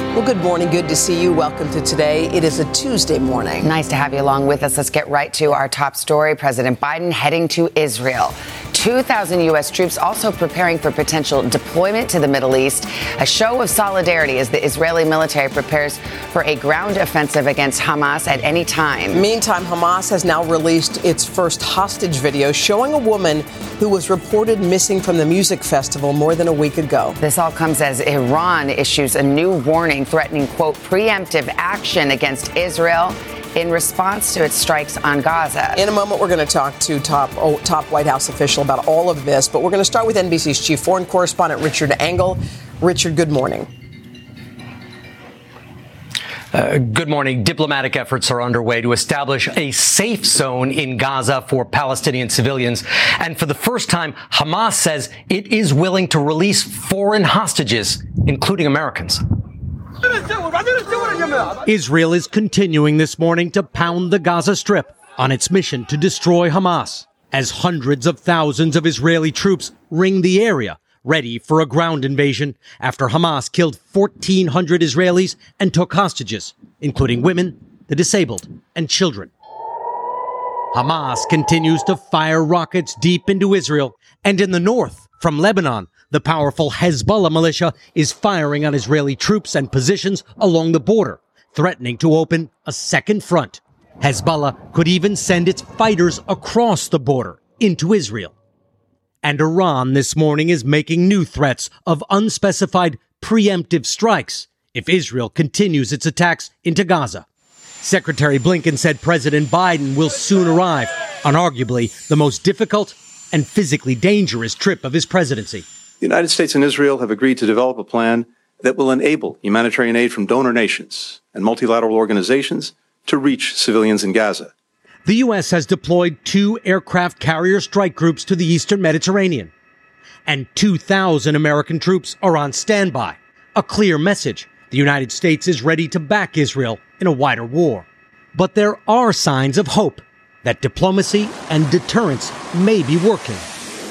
Well, good morning. Good to see you. Welcome to today. It is a Tuesday morning. Nice to have you along with us. Let's get right to our top story. President Biden heading to Israel. 2,000 U.S. troops also preparing for potential deployment to the Middle East. A show of solidarity as the Israeli military prepares for a ground offensive against Hamas at any time. Meantime, Hamas has now released its first hostage video showing a woman who was reported missing from the music festival more than a week ago. This all comes as Iran issues a new warning threatening, quote, preemptive action against Israel in response to its strikes on Gaza. In a moment, we're going to talk to top oh, top White House official about all of this, but we're going to start with NBC's chief foreign correspondent Richard Engel. Richard, good morning. Uh, good morning. Diplomatic efforts are underway to establish a safe zone in Gaza for Palestinian civilians. And for the first time, Hamas says it is willing to release foreign hostages, including Americans. Israel is continuing this morning to pound the Gaza Strip on its mission to destroy Hamas as hundreds of thousands of Israeli troops ring the area ready for a ground invasion after Hamas killed 1,400 Israelis and took hostages, including women, the disabled, and children. Hamas continues to fire rockets deep into Israel and in the north from Lebanon. The powerful Hezbollah militia is firing on Israeli troops and positions along the border, threatening to open a second front. Hezbollah could even send its fighters across the border into Israel. And Iran this morning is making new threats of unspecified preemptive strikes if Israel continues its attacks into Gaza. Secretary Blinken said President Biden will soon arrive on arguably the most difficult and physically dangerous trip of his presidency. The United States and Israel have agreed to develop a plan that will enable humanitarian aid from donor nations and multilateral organizations to reach civilians in Gaza. The U.S. has deployed two aircraft carrier strike groups to the eastern Mediterranean, and 2,000 American troops are on standby. A clear message the United States is ready to back Israel in a wider war. But there are signs of hope that diplomacy and deterrence may be working.